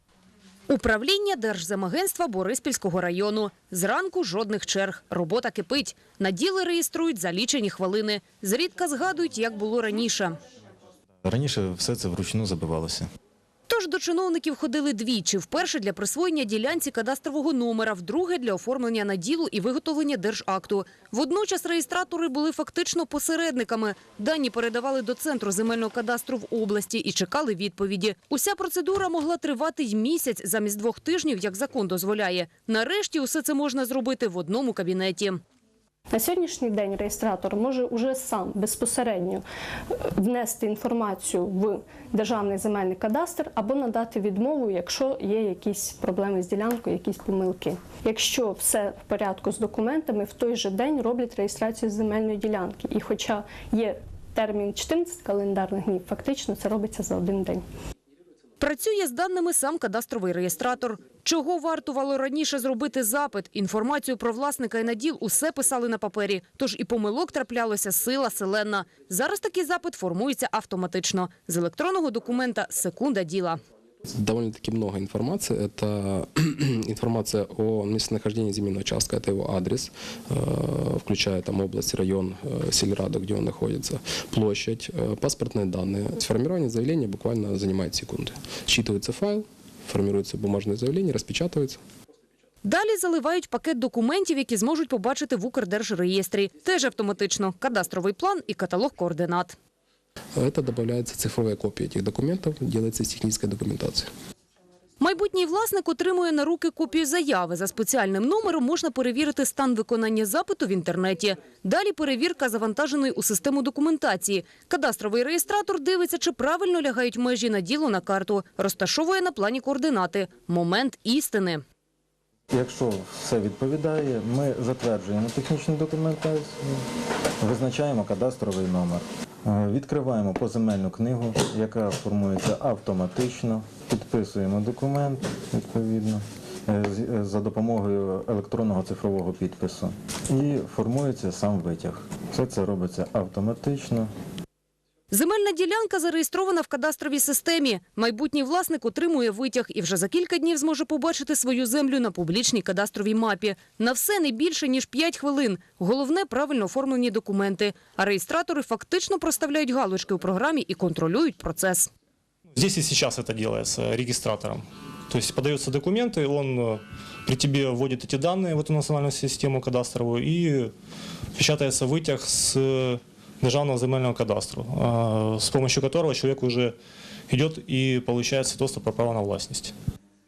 Управління Держземагентства Бориспільського району. Зранку жодних черг. Робота кипить. Наділи реєструють за лічені хвилини. Зрідка згадують, як було раніше. Раніше все це вручну забивалося. Тож до чиновників ходили двічі. Вперше для присвоєння ділянці кадастрового номера, вдруге для оформлення наділу і виготовлення держакту. Водночас реєстратори були фактично посередниками. Дані передавали до центру земельного кадастру в області і чекали відповіді. Уся процедура могла тривати й місяць замість двох тижнів, як закон дозволяє. Нарешті усе це можна зробити в одному кабінеті. На сьогоднішній день реєстратор може уже сам безпосередньо е, внести інформацію в державний земельний кадастр або надати відмову, якщо є якісь проблеми з ділянкою, якісь помилки. Якщо все в порядку з документами, в той же день роблять реєстрацію земельної ділянки. І хоча є термін 14 календарних днів, фактично це робиться за один день. Працює з даними сам кадастровий реєстратор. Чого вартувало раніше зробити запит? Інформацію про власника і наділ усе писали на папері. Тож і помилок траплялося сила селена. Зараз такий запит формується автоматично. З електронного документа секунда діла. Довольно-таки много информации. Это информация о местонахождении земельного участка, это его адрес, э, включая там область, район, э, сельраду, где он находится, площадь, э, паспортные данные. Сформирование заявления буквально занимает секунды. Считывается файл, формируется бумажное заявление, распечатывается. Далі заливають пакет документів, які зможуть побачити в Укрдержреєстрі. Теж автоматично кадастровий план і каталог координат. Это добавляется цифровая копия этих документов, делается из технической документации. Майбутній власник отримує на руки копію заяви. За спеціальним номером можна перевірити стан виконання запиту в інтернеті. Далі перевірка завантаженої у систему документації. Кадастровий реєстратор дивиться, чи правильно лягають межі на діло на карту. Розташовує на плані координати. Момент істини. Якщо все відповідає, ми затверджуємо технічну документацію, визначаємо кадастровий номер, відкриваємо поземельну книгу, яка формується автоматично, підписуємо документ відповідно е, е, за допомогою електронного цифрового підпису і формується сам витяг. Все це робиться автоматично. Земельна ділянка зареєстрована в кадастровій системі. Майбутній власник отримує витяг і вже за кілька днів зможе побачити свою землю на публічній кадастровій мапі. На все не більше ніж 5 хвилин. Головне правильно оформлені документи. А реєстратори фактично проставляють галочки у програмі і контролюють процес. Здесь и сейчас это делается регистратором. То есть подаются документы, он э, при тебе вводит эти данные в эту национальную систему кадастровую и печатается вытяг с э, державного земельного кадастру, с помощью которого человек уже идет и получает свидетельство про право на власність.